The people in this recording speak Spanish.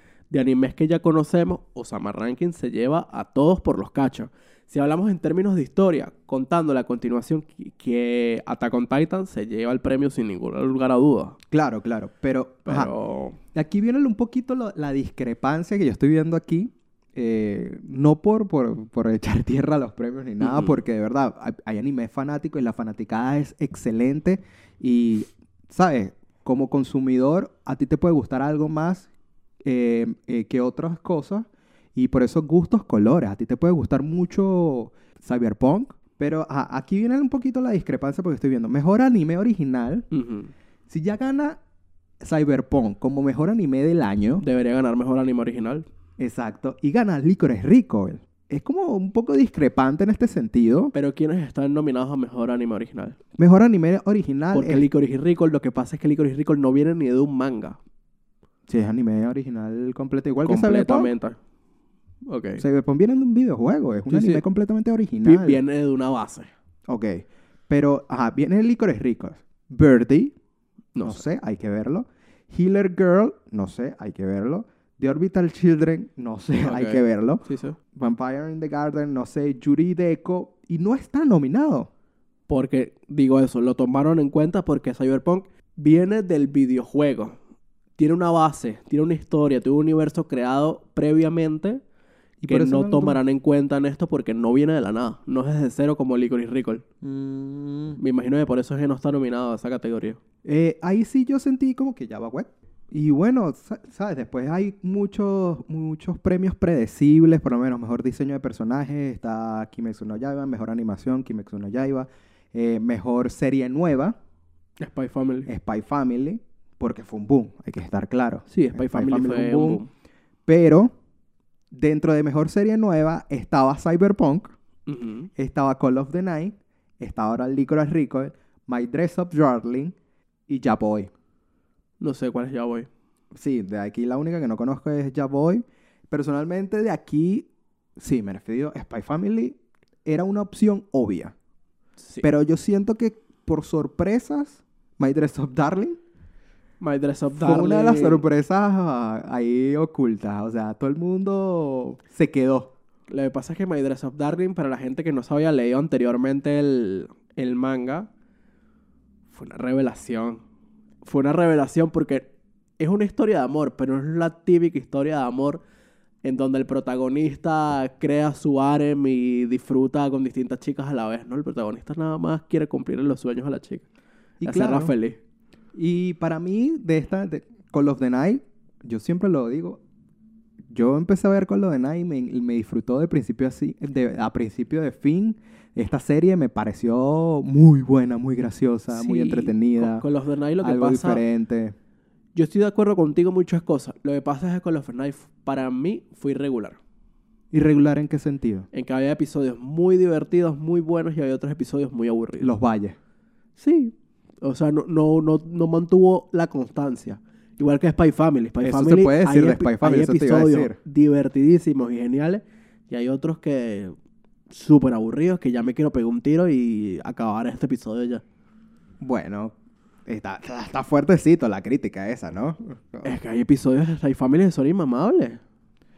de animes que ya conocemos, Osama Rankin se lleva a todos por los cachos. Si hablamos en términos de historia, contando la continuación que- que Attack on Titan se lleva el premio sin ningún lugar a dudas. Claro, claro, pero... Pero... ajá. Aquí viene un poquito lo- la discrepancia que yo estoy viendo aquí. eh, no por, por, por echar tierra a los premios ni nada, Ujú. porque de verdad hay, hay anime fanático y la fanaticada es excelente. Y, ¿sabes? Como consumidor, a ti te puede gustar algo más eh, eh, que otras cosas. Y por eso gustos, colores. A ti te puede gustar mucho Cyberpunk. Pero ah, aquí viene un poquito la discrepancia porque estoy viendo. Mejor anime original. ujú. Si ya gana Cyberpunk como mejor anime del año, Debería ganar mejor anime original. exacto, y gana Licores Rico, es como un poco discrepante en este sentido. Pero ¿quiénes están nominados a mejor anime original? Mejor anime original Porque es, Licorice y Recall, lo que pasa es que Licorice y Recall no viene ni de un manga. Sí, es anime original completo, igual completamente. Ok. que Cyberpunk. Cyberpunk viene de un videojuego, es un Sí, sí. anime completamente Vi- original. Viene de una base. Ok, pero ajá, viene Licores Ricos. Birdie, No, no sé. sé, hay que verlo. Healer Girl, no sé, hay que verlo. The Orbital Children, no sé, hay Ok. que verlo. Sí, sí. Vampire in the Garden, no sé, Yuri Deco, y no está nominado. Porque, digo eso, lo tomaron en cuenta porque Cyberpunk viene del videojuego. Tiene una base, tiene una historia, tiene un universo creado previamente Y que por eso no lo- tomarán en cuenta en esto porque no viene de la nada. No es desde cero como Licorice Recall. Me imagino que por eso es que no está nominado a esa categoría. Eh, ahí sí yo sentí como que ya va web. Y bueno, sa- sabes, después hay muchos, muchos premios predecibles, por lo menos mejor diseño de personajes, está Kimetsu no Yaiba, mejor animación, Kimetsu no Yaiba, eh, mejor serie nueva, Spy Family. Spy Family, porque fue un boom, hay que estar claro. Sí, Spy, Family, fue un boom. Pero dentro de mejor serie nueva estaba Cyberpunk, Ujú. estaba Call of the Night, estaba ahora Licorice Rico, My Dress Up Darling y Ya Boy. No sé cuál es ya voy. Sí, de aquí la única que no conozco es Ya Boy. Personalmente de aquí, sí, me refiero a Spy Family, era una opción obvia. Sí. Pero yo siento que por sorpresas, My Dress Up Darling, My Dress Up fue una de las Darling, sorpresas ah, ahí ocultas. O sea, todo el mundo se quedó. Lo que pasa es que My Dress Up Darling, para la gente que no se había leído anteriormente el, el manga, fue una revelación. Fue una revelación porque es una historia de amor, pero no es la típica historia de amor en donde el protagonista crea su harem y disfruta con distintas chicas a la vez, ¿no? El protagonista nada más quiere cumplir los sueños a la chica y Y hacerla claro, feliz. Y para mí, de esta, de Call of the Night, yo siempre lo digo, yo empecé a ver Call of the Night y me, y me disfrutó de principio así, de, a principio de fin. Esta serie me pareció muy buena, muy graciosa, muy Sí, entretenida, Con, con los de Night lo que algo pasa diferente. Yo estoy de acuerdo contigo en muchas cosas. Lo que pasa es que con los Fortnite, para mí, fue irregular. ¿Irregular en qué sentido? En que había episodios muy divertidos, muy buenos, y había otros episodios muy aburridos. Los valles. Sí. O sea, no, no, no, no mantuvo la constancia. Igual que Spy Family. Spy Eso se Family, puede decir hay de epi- Spy Family, hay eso te iba a episodios decir. divertidísimos y geniales, y hay otros que súper aburridos, que ya me quiero pegar un tiro y acabar este episodio ya. Bueno, está, está fuertecito la crítica esa, ¿no? Es que hay episodios de Spy Family que son inmamables.